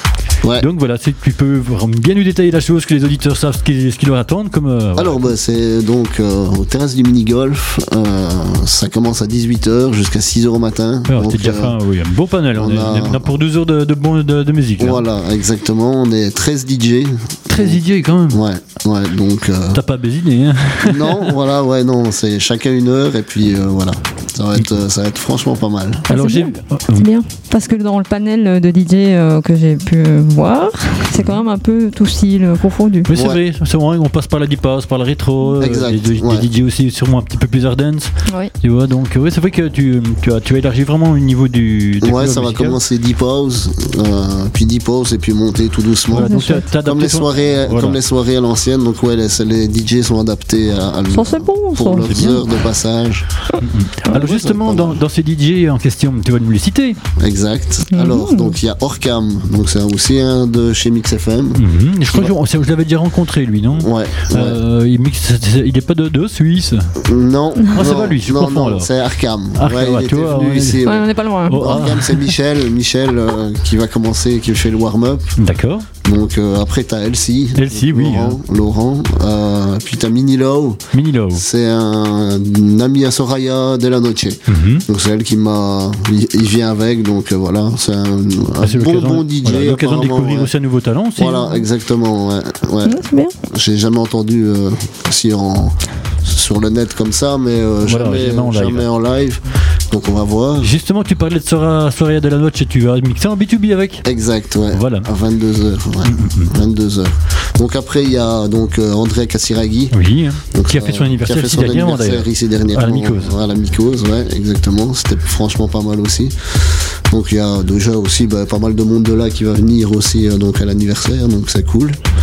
Ouais. Donc voilà, c'est- tu peux vraiment bien nous détailler la chose, que les auditeurs savent ce qui, ce qui leur attend. Comme, euh, voilà. Alors, bah, c'est donc euh, au terrasse du mini-golf. euh, ça commence à 18h jusqu'à 6h au matin. Alors, Ah, Donc, t'es déjà euh, fin, oui, un beau panel. On, on est- a- on a pour deux heures de, de bon- de- de musique. là. Voilà, exactement. On est 13 DJ. Très idiot quand même. Ouais, ouais, donc. euh, T'as pas bésiné, hein non, voilà, ouais, non, c'est chacun une heure et puis euh, voilà. Ça va, être, euh, ça va être franchement pas mal. Alors Ah, c'est j'ai. euh, bien. C'est bien, parce que dans le panel de DJ euh, que j'ai pu euh, voir, c'est quand même un peu tout style euh, confondu. Mais c'est vrai, Ouais. c'est vrai, on passe par la deep house, par la rétro, euh, Exact, les, deux- ouais. les DJ aussi sûrement un petit peu plus ardents, Oui. tu vois. Donc euh, oui, c'est vrai que tu, tu as, tu as élargi vraiment le niveau du. du Ouais, club ça va musical. commencer deep house, euh, puis deep house et puis monter tout doucement. Voilà, Ouais, donc t'as- c'est chouette. t'as adapté Comme les, ton- soirées, euh, Voilà. comme les soirées à l'ancienne, donc ouais, les, les DJ sont adaptés à, à Ça, c'est bon, pour ça. C'est leurs bien. heures de passage. Alors Ouais, ça justement, va être pas dans, mal. dans ces DJ en question, tu vas nous les citer. Exact. Alors, donc il y a Orcam, donc c'est aussi un de chez Mix FM. Je crois que je, je l'avais déjà rencontré lui, non Mhm, Ouais. ouais. Euh, il, mixe- il est pas de, de Suisse. Non. Ah, c'est non, pas lui, je non, confonds, non, alors. c'est Arkham. Arkham, ouais, il ouais, tu était vois, venu ouais. ici. Ouais, ouais. on n'est pas loin. Oh, ah, Orcam, c'est Michel, Michel euh, qui va commencer, qui fait le warm-up. D'accord. Donc euh, après t'as Elsie, Elsie, oui, hein. Laurent, Laurent. Euh, puis t'as Mini Low, Mini Low. c'est un, un ami à Soraya de la Noche. Mhm. Donc c'est elle qui m'a, il il vient avec, donc euh, voilà, c'est un, un Ah, c'est bon l'occasion- bon DJ. voilà, l'occasion de apparemment, découvrir ouais. aussi hein. un nouveau talent. aussi. Voilà, exactement. Ouais, ouais. Ouais, c'est bien. J'ai jamais entendu euh, si en sur le net comme ça, mais euh, Voilà, jamais, jamais en live. jamais en live. Donc on va voir. Justement, tu parlais de Sora, Soraya de la Noche et tu vas mixer en B2B avec. Exact, ouais. Voilà. Mm, À 22h. 22h. Donc après, il y a donc euh, André Kassiragi. Oui, hein. Donc, qui a fait son euh, anniversaire qui a fait ici son dernièrement anniversaire d'ailleurs. ici dernièrement. À la Mycose. Ouais, à la Mycose, ouais, exactement. C'était franchement pas mal aussi. Donc il y a déjà aussi bah, pas mal de monde de là qui va venir aussi euh, donc à l'anniversaire, donc c'est cool.